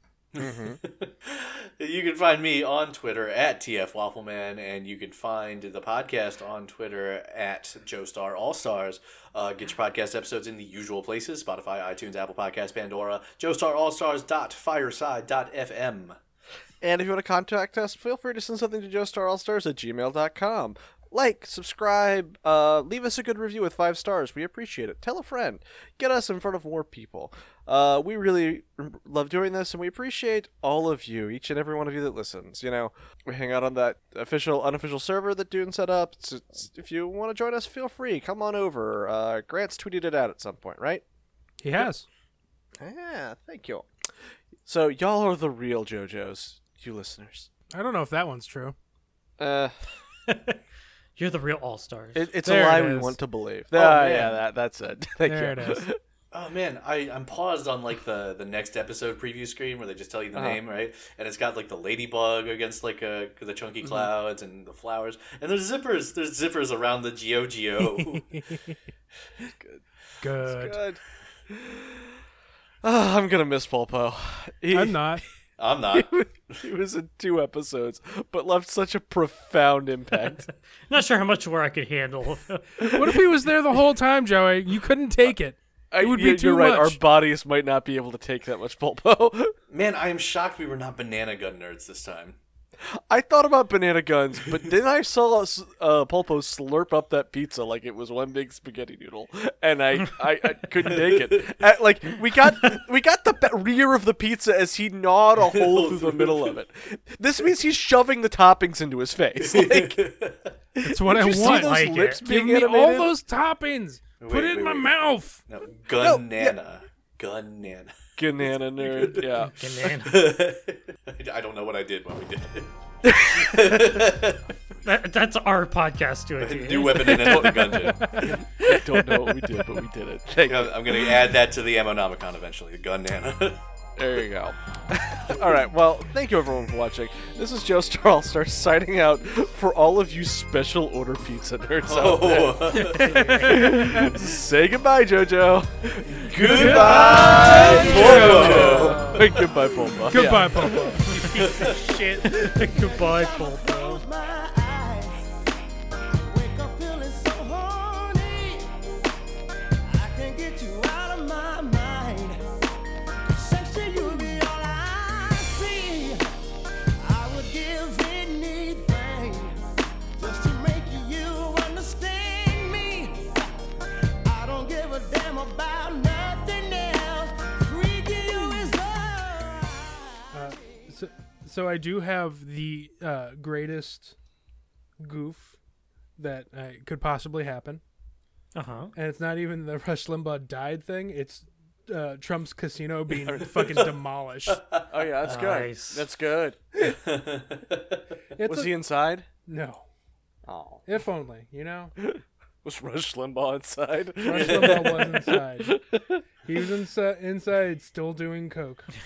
You can find me on Twitter at TF Waffleman, and you can find the podcast on Twitter at Joestar All Stars. Uh, get your podcast episodes in the usual places Spotify, iTunes, Apple Podcasts, Pandora, joestarallstars.fireside.fm. And if you want to contact us, feel free to send something to joestarallstars at gmail.com. Like, subscribe, uh, leave us a good review with five stars. We appreciate it. Tell a friend. Get us in front of more people. Uh, we really love doing this, and we appreciate all of you, each and every one of you that listens. You know, we hang out on that official, unofficial server that Dune set up. It's- it's- if you want to join us, feel free. Come on over. Uh, Grant's tweeted it out at some point, right? He has. Yeah, thank you. So, y'all are the real JoJo's, you listeners. I don't know if that one's true. Uh, You're the real all stars. It, it's There a lie it we is. want to believe. Ah, Oh, yeah, yeah, man. that, that's it. Thank There you. it is. Oh man, I, I'm paused on like the, the next episode preview screen where they just tell you the name, right? And it's got like the ladybug against like uh, the chunky clouds and the flowers, and there's zippers, there's zippers around the Geo Geo. Good. Good. Ah, I'm gonna miss Paul Poe. He, I'm not. I'm not. he was in two episodes, but left such a profound impact. Not sure how much more I could handle. What if he was there the whole time, Joey? You couldn't take it. It would be you're, too you're right. much. Our bodies might not be able to take that much Paul Poe. Man, I am shocked we were not banana gun nerds this time. I thought about banana guns, but then I saw us- uh, Paul Poe slurp up that pizza like it was one big spaghetti noodle, and I, I, I couldn't take it. Uh, like we got we got the be- rear of the pizza as he gnawed a hole through the middle of it. This means he's shoving the toppings into his face. Like, It's what I you see want. those like lips Give being me all animated? those toppings. Put it in wait, my wait. mouth. No, No, gun yeah. nana. Gun nana. banana nerd. Yeah. Fucking man. I don't know what I did when we did That, that's our podcast to it. it. dude. New weapon and another gun. dude. I don't know what we did, but we did it. Thank you. I'm, I'm gonna add that to the Ammonomicon eventually. The gun nana. There you go. all right. Well, thank you everyone for watching. This is Joe Star All Star signing out for all of you special order pizza nerds out there. oh. Say goodbye, JoJo. Goodbye, Volvo. goodbye, Bulma. Yeah. Goodbye, Popo. Shit. Goodbye, Paul. Poe. my eyes. Wake up feeling so horny. I can't get you out of my mind. Section, you be all I see. I would give anything just to make you understand me. I don't give a damn about nothing else. Freaking you is all right. So, so I do have the uh, greatest goof that uh, could possibly happen, Uh huh. and it's not even the Rush Limbaugh died thing. It's uh, Trump's casino being fucking demolished. Oh yeah, that's Nice. good. That's good. It's Was a- he inside? no. Oh, If only, you know, was Rush Limbaugh inside? Rush Limbaugh was inside. He was insi- inside, still doing coke.